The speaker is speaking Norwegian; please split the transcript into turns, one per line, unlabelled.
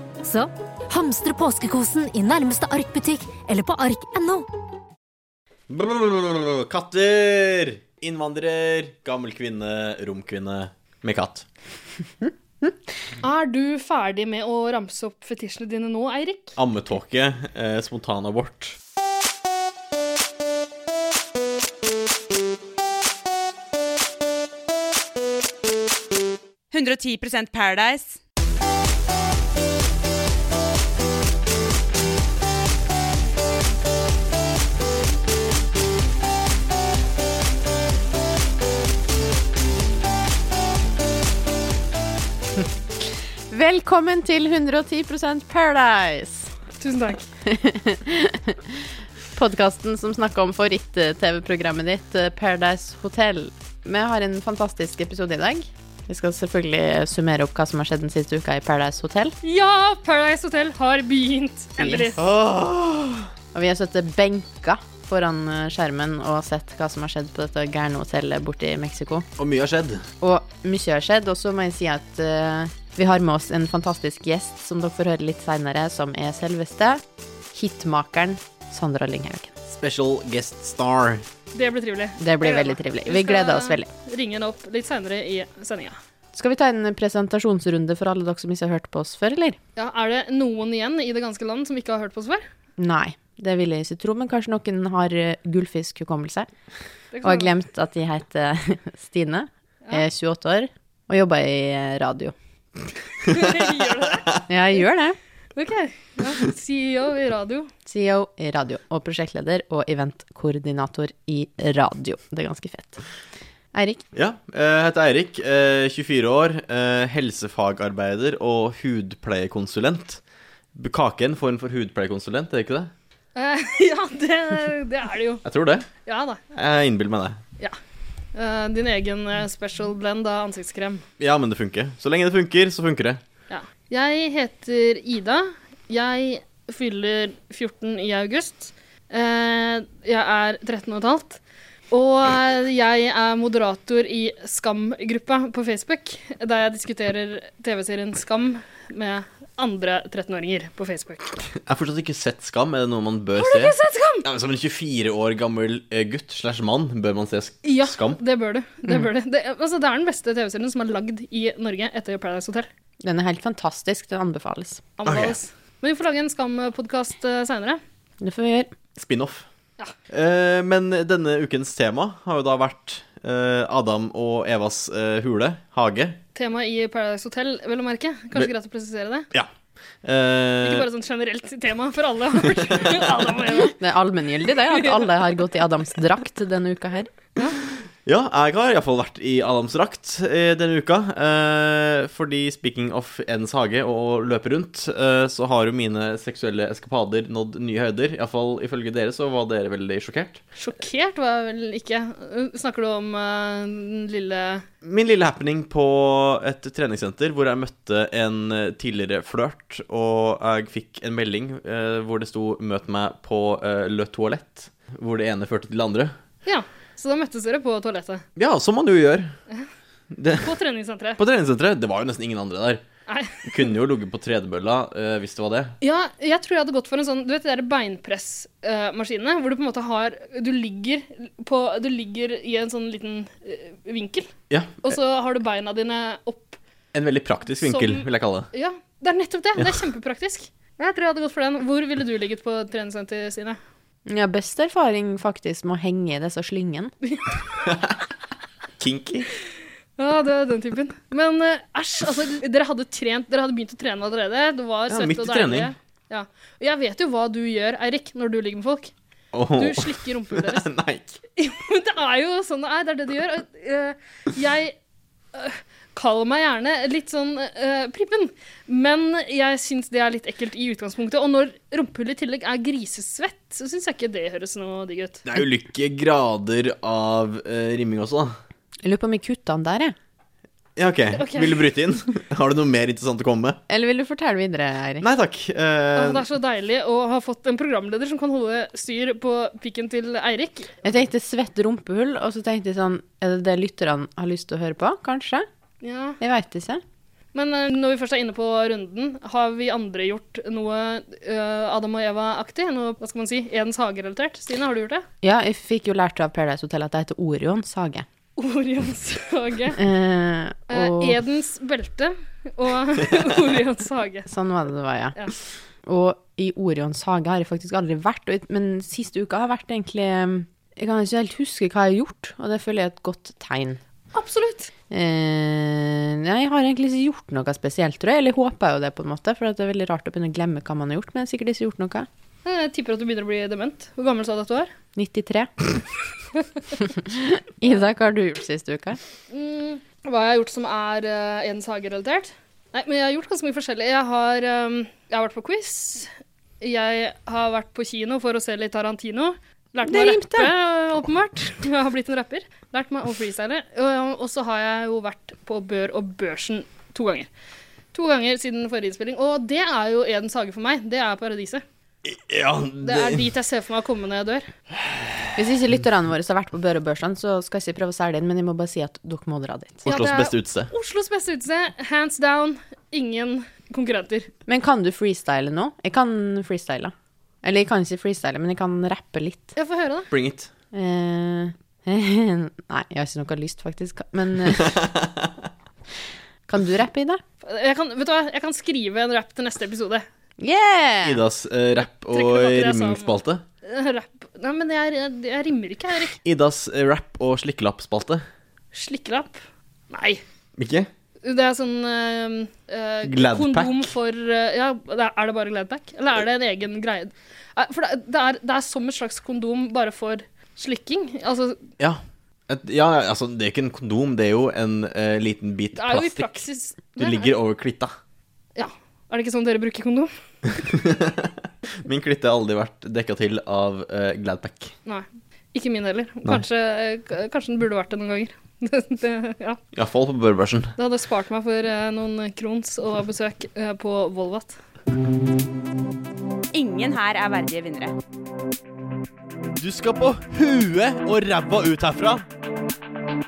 Så hamstre påskekosen i nærmeste Ark-butikk eller på ark.no.
Blablabla. Katter! Innvandrer, gammel kvinne, romkvinne med katt.
Er du ferdig med å ramse opp fetisjene dine nå, Eirik?
Ammetåke, eh, spontanabort.
Paradise.
Velkommen til 110 Paradise!
Tusen takk.
Podkasten som snakker om favoritt-TV-programmet ditt, eh, Paradise Hotel. Vi har en fantastisk episode i dag. Vi skal selvfølgelig summere opp hva som har skjedd den siste uka i Paradise Hotel.
Ja, Paradise Hotel har begynt. Endelig.
Ah.
Og vi har sittet benka foran eh, skjermen og sett hva som har skjedd på dette gærne hotellet borte i Mexico.
Og mye har skjedd.
Og mye har skjedd, og så må jeg si at eh, vi har med oss en fantastisk gjest som dere får høre litt seinere, som er selveste hitmakeren Sandra Lynghaugen.
Special guest star.
Det blir trivelig.
Det blir
Jeg gleder
veldig
meg.
trivelig.
Vi
Vi
skal-
gleder oss veldig.
Ring henne opp litt seinere i sendinga.
Skal vi ta en presentasjonsrunde for alle dere som ikke har hørt på oss før, eller?
Ja, er det noen igjen i det ganske land som ikke har hørt på oss før?
Nei, det vil jeg ikke tro, men kanskje noen har eh, gullfiskhukommelse
Det
og har glemt at de heter Stine, er 28 år og jobber i eh, radio.
Gjør det det?
Ja, jeg gjør det.
OK. Ja, CEO i radio.
CEO i radio og prosjektleder og eventkoordinator i radio. Det er ganske fett. Eirik,
Ja, jeg heter Eirik, eh, 24 år, eh, helsefagarbeider og hudpleiekonsulent. B- Kake er en form for hudpleiekonsulent, er det ikke det?
Eh, ja, det, det er det jo.
Jeg tror det.
Ja da.
Jeg innbiller meg det.
Eh, din egen eh, special blend av ansiktskrem.
Ja, men det funker. Så lenge det funker, så funker det.
Ja. Jeg heter Ida. Jeg fyller 14 i august. Eh, Jeg er 13 og et halvt. Og jeg er moderator i Skam-gruppa på Facebook, der jeg diskuterer TV-serien Skam med andre 13-åringer på Facebook.
Jeg har fortsatt ikke sett Skam. Er det noe man bør se? Har du ikke sett Skam? Ja, men som en 24 år gammel eh, gutt slash mann bør man se sk
Ja,
Skam.
det bør du. Det, bør du. Det, altså, det er den beste TV-serien som er lagd i Norge etter Paradise Hotel.
den er helt fantastisk, den anbefales.
Anbefales. Men vi får lage en eh, Skam-podkast seinere.
Det får vi gjøre.
Spin-off.
Ja.
Eh, men denne ukens tema har jo da vært eh, Adam og Evas eh, hule, hage.
Tema i Paradise Hotel, vel å merke.
Men-
Kanskje greit å presisere det?
Ja.
Ikke
Eh,
bare sånn generelt tema for alle. har vært Adam og Eva.
Det er allmenngyldig, det, at alle har gått i Adams drakt denne uka her.
ja, jeg har iallfall vært i Adams drakt eh, denne uka. Eh, fordi speaking of ens hage og å løpe rundt, eh, så har jo mine seksuelle eskapader nådd nye høyder. Iallfall ifølge dere så var dere veldig sjokkert.
Sjokkert var jeg vel ikke. Uh, Snakker du om eh, den lille
Min lille happening på et treningssenter hvor jeg møtte en eh, tidligere flørt, og jeg fikk en melding eh, hvor det sto 'møt meg på eh, le toalett', hvor det ene førte til det andre.
Ja, så da møttes dere på toalettet.
Ja, som man jo gjør. Det,
På treningssenteret.
på treningssenteret. Det var jo nesten ingen andre der.
Nei.
Kunne jo ligget på tredemølla eh, hvis det var det.
Ja, jeg tror jeg hadde gått for en sånn Du vet de der beinpressmaskinene? eh, hvor du på en måte har Du ligger, på, du ligger i en sånn liten eh, vinkel,
Ja,
og så har du beina dine opp.
En veldig praktisk vinkel,
Som-
vil jeg kalle det.
Ja, det er nettopp det. Det er kjempepraktisk. Jeg tror jeg hadde gått for den. Hvor ville du ligget på treningssenteret, Stine?
Ja, best erfaring faktisk med å henge i disse slyngene.
Kinky.
Ja, det er den typen. Men eh, æsj, altså, dere hadde, trent, dere hadde begynt å trene allerede. Det var
Ja,
søtt
midt i
og deilig.
trening.
Ja. Og jeg vet jo hva du gjør, Eirik, når du ligger med folk.
Åh.
Du slikker rumpehullet deres.
Nei.
Men det er jo sånn det er. Det er det du gjør. Og, eh, jeg eh, kaller meg gjerne litt sånn eh, prippen, men jeg syns det er litt ekkelt i utgangspunktet. Og når rumpehullet i tillegg er grisesvett, så syns jeg ikke det høres noe digg ut.
Det er ulike grader av eh, rimming også, da.
Jeg lurer på om jeg kutta den der, jeg.
Ja, ok.
Ok.
Vil du bryte inn? Har du noe mer interessant å komme med?
Eller vil du fortelle videre, Eirik?
Nei takk. Eh,
Åh, det er så deilig å ha fått en programleder som kan holde styr på pikken til Eirik.
Jeg tenkte svett rumpehull, og så tenkte jeg sånn Er det det lytterne har lyst til å høre på? Kanskje?
Ja.
Jeg veit ikke.
Men eh, når vi først er inne på runden, har vi andre gjort noe eh, Adam og Eva-aktig? Noe, hva skal man si, Edens hage-relatert? Stine, har du gjort det?
Ja, jeg fikk jo lært av Paradise Hotel at det heter Orions hage.
Orions hage.
Eh,
Eh,
og
Edens belte og Orions hage.
sånn var det det var, ja.
Ja.
Og i Orions hage har jeg faktisk aldri vært, og, men siste uka har vært egentlig eh, Jeg kan ikke helt huske hva jeg har gjort, og det føler jeg er et godt tegn.
Absolutt.
Eh, nei, jeg har egentlig ikke gjort noe spesielt, tror jeg. Eller jeg håper jo det, på en måte, for at det er veldig rart å begynne å glemme hva man har gjort. Men jeg har sikkert ikke gjort noe.
Eh, Jeg tipper at du begynner å bli dement. Hvor gammel sa du at du var?
93. Ida, hva har du gjort siste uka?
Mm, hva jeg har gjort som er eh, Edens hage-relatert? Nei, men jeg har gjort ganske mye forskjellig. Jeg har, eh, jeg har vært på quiz. Jeg har vært på kino for å se litt Tarantino. Lært meg å
Det rimte.
rappe, eh, åpenbart. Jeg har blitt en rapper. Lært meg å freestyle. Og- Og så har jeg jo vært på Bør og Børsen to ganger. To ganger siden forrige innspilling. Og det er jo Edens hage for meg. Det er paradiset.
ja,
Det er dit jeg ser for meg å komme når jeg dør.
Hvis ikke lytterne våre har vært på Børe og Børsland, så skal jeg ikke prøve å selge inn, men jeg må bare si at dere må dra dit.
Ja,
Oslos
det er-
beste utested.
Oslos beste utested. Hands down. Ingen konkurrenter.
Men kan du freestyle nå? Jeg kan freestyle. Eller jeg kan ikke freestyle, men jeg kan rappe litt.
Jeg får høre, da.
Bring it.
Eh, nei, jeg har ikke noe lyst, faktisk. Men eh, Kan du rappe, Ida?
Jeg kan, vet du hva, jeg kan skrive en rap til neste episode.
Yeah!
Idas eh, rapp og
tilbake det jeg sa om-
rimmingsspalte.
Eh, Rap Nei, men jeg, jeg, jeg rimmer ikke, Erik.
Idas eh, rapp og slikkelappspalte.
Slikkelapp? Nei.
Ikke?
Det er sånn eh, eh,
Gladpack?
Kondom for eh, Ja, det er er det bare Gladpack? Eller er det en egen greie? Eh, For det, det, er, det er som et slags kondom bare for slikking. Altså,
Ja. Et, ja, altså, det er jo ikke en kondom, det er jo en eh, liten bit
det er jo i
plastikk.
praksis
Du
det er-
ligger over klitta.
Ja. Er det ikke sånn dere bruker kondom?
Min klitte har aldri vært dekka til av eh, Gladpack.
Nei. Ikke min heller.
Nei.
Kanskje, eh, k- kanskje den burde vært det noen ganger. det, det, ja.
Iallfall på børbørsen.
Det hadde spart meg for eh, noen krons og besøk eh, på Volvat.
Ingen her er verdige vinnere.
Du skal på huet og ræva ut herfra.